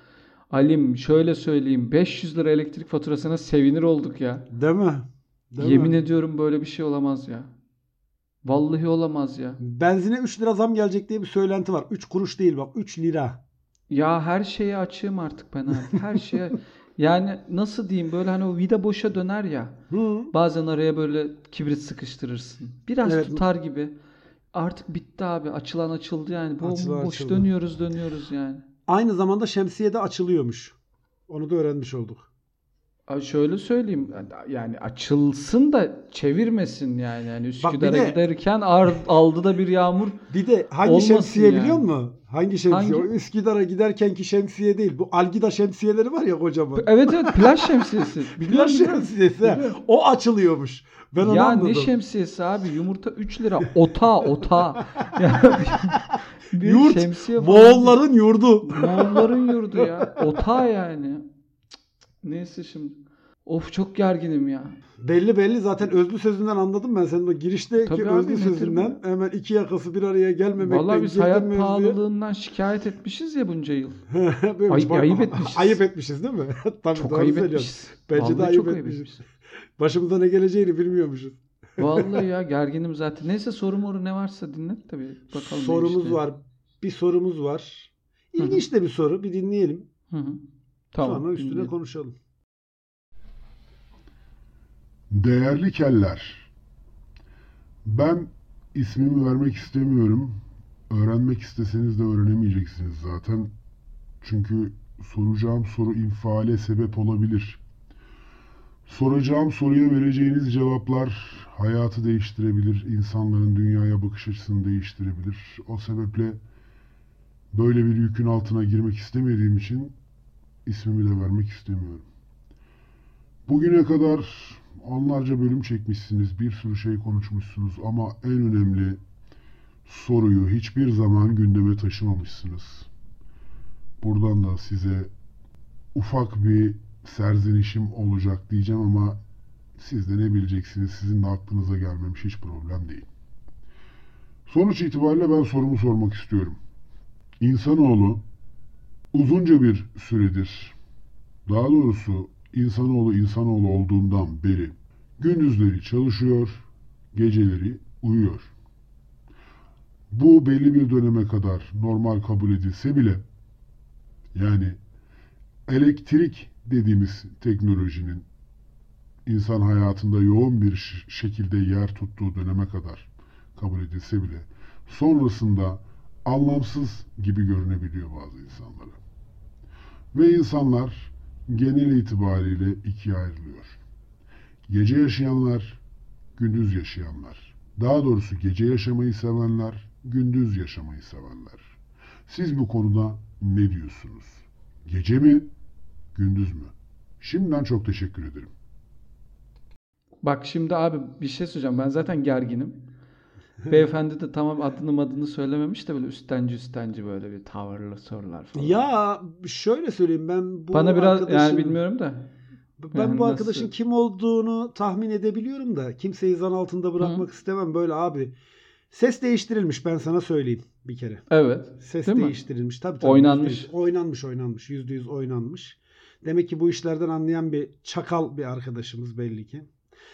Alim şöyle söyleyeyim. 500 lira elektrik faturasına sevinir olduk ya. Değil mi? Değil Yemin mi? ediyorum böyle bir şey olamaz ya. Vallahi olamaz ya. Benzine 3 lira zam gelecek diye bir söylenti var. 3 kuruş değil bak 3 lira. Ya her şeye açığım artık ben abi. Her şeye yani nasıl diyeyim böyle hani o vida boşa döner ya. Hı. Bazen araya böyle kibrit sıkıştırırsın. Biraz Evet. tutar gibi. Artık bitti abi. Açılan açıldı yani. Bu Açılan boş açıldı. dönüyoruz dönüyoruz yani. Aynı zamanda şemsiye de açılıyormuş. Onu da öğrenmiş olduk. Abi şöyle söyleyeyim yani açılsın da çevirmesin yani. yani Üsküdar'a de- giderken ar- aldı da bir yağmur. Bir de hangi Olmasın şemsiye yani. biliyor musun? Hangi şemsiye? Hangi? O Üsküdar'a giderkenki şemsiye değil. Bu Algida şemsiyeleri var ya kocaman. Evet evet plaj şemsiyesi. Plaj Biliyorum, biliyorum. şemsiyesi. ha. Biliyorum. O açılıyormuş. Ben onu Ya ne anladım. şemsiyesi abi? Yumurta 3 lira. Ota ota. Ya bir- bir Yurt, şemsiye falan değil. Moğolların yurdu. Moğolların yurdu ya. Ota yani. Cık, cık. Neyse şimdi. Of çok gerginim ya. Belli belli zaten özlü sözünden anladım ben senin o girişteki Tabii abi, özlü nedir sözünden. Hemen iki yakası bir araya gelmemekten Vallahi biz girdin hayat mevzuya. pahalılığından şikayet etmişiz ya bunca yıl. Böyle Ay- çok- ayıp etmişiz. Ayıp etmişiz değil mi? Tabii Çok doğru ayıp söylüyorsun. etmişiz. Bence de Vallahi ayıp çok etmişiz. Başımıza ne geleceğini bilmiyormuşuz. Vallahi ya gerginim zaten. Neyse soru moru ne varsa dinlet tabii. Bakalım sorumuz neymiş diye. var. Bir sorumuz var. İlginç de bir soru. Bir dinleyelim. Hı hı. Tamam. Sonra üstüne dinleyelim. konuşalım. Değerli keller, ben ismimi vermek istemiyorum. Öğrenmek isteseniz de öğrenemeyeceksiniz zaten. Çünkü soracağım soru infiale sebep olabilir. Soracağım soruya vereceğiniz cevaplar hayatı değiştirebilir, insanların dünyaya bakış açısını değiştirebilir. O sebeple böyle bir yükün altına girmek istemediğim için ismimi de vermek istemiyorum. Bugüne kadar onlarca bölüm çekmişsiniz, bir sürü şey konuşmuşsunuz ama en önemli soruyu hiçbir zaman gündeme taşımamışsınız. Buradan da size ufak bir serzenişim olacak diyeceğim ama siz de ne bileceksiniz, sizin de aklınıza gelmemiş hiç problem değil. Sonuç itibariyle ben sorumu sormak istiyorum. İnsanoğlu uzunca bir süredir daha doğrusu insanoğlu insanoğlu olduğundan beri gündüzleri çalışıyor, geceleri uyuyor. Bu belli bir döneme kadar normal kabul edilse bile yani elektrik dediğimiz teknolojinin insan hayatında yoğun bir ş- şekilde yer tuttuğu döneme kadar kabul edilse bile sonrasında anlamsız gibi görünebiliyor bazı insanlara ve insanlar genel itibariyle ikiye ayrılıyor. Gece yaşayanlar, gündüz yaşayanlar. Daha doğrusu gece yaşamayı sevenler, gündüz yaşamayı sevenler. Siz bu konuda ne diyorsunuz? Gece mi, gündüz mü? Şimdiden çok teşekkür ederim. Bak şimdi abi bir şey söyleyeceğim. Ben zaten gerginim. Beyefendi de tamam adını adını söylememiş de böyle üstenci üstenci böyle bir tavırlı sorular falan. Ya şöyle söyleyeyim ben bu Bana biraz yani arkadaşın- bilmiyorum da. Ben Yani bu nasıl- arkadaşın kim olduğunu tahmin edebiliyorum da kimseyi zan altında bırakmak istemem böyle abi. Ses değiştirilmiş ben sana söyleyeyim bir kere. Evet. Ses Değil mi? değiştirilmiş tabii tabii. Oynanmış. %100. Oynanmış oynanmış yüzde yüz oynanmış. Demek ki bu işlerden anlayan bir çakal bir arkadaşımız belli ki.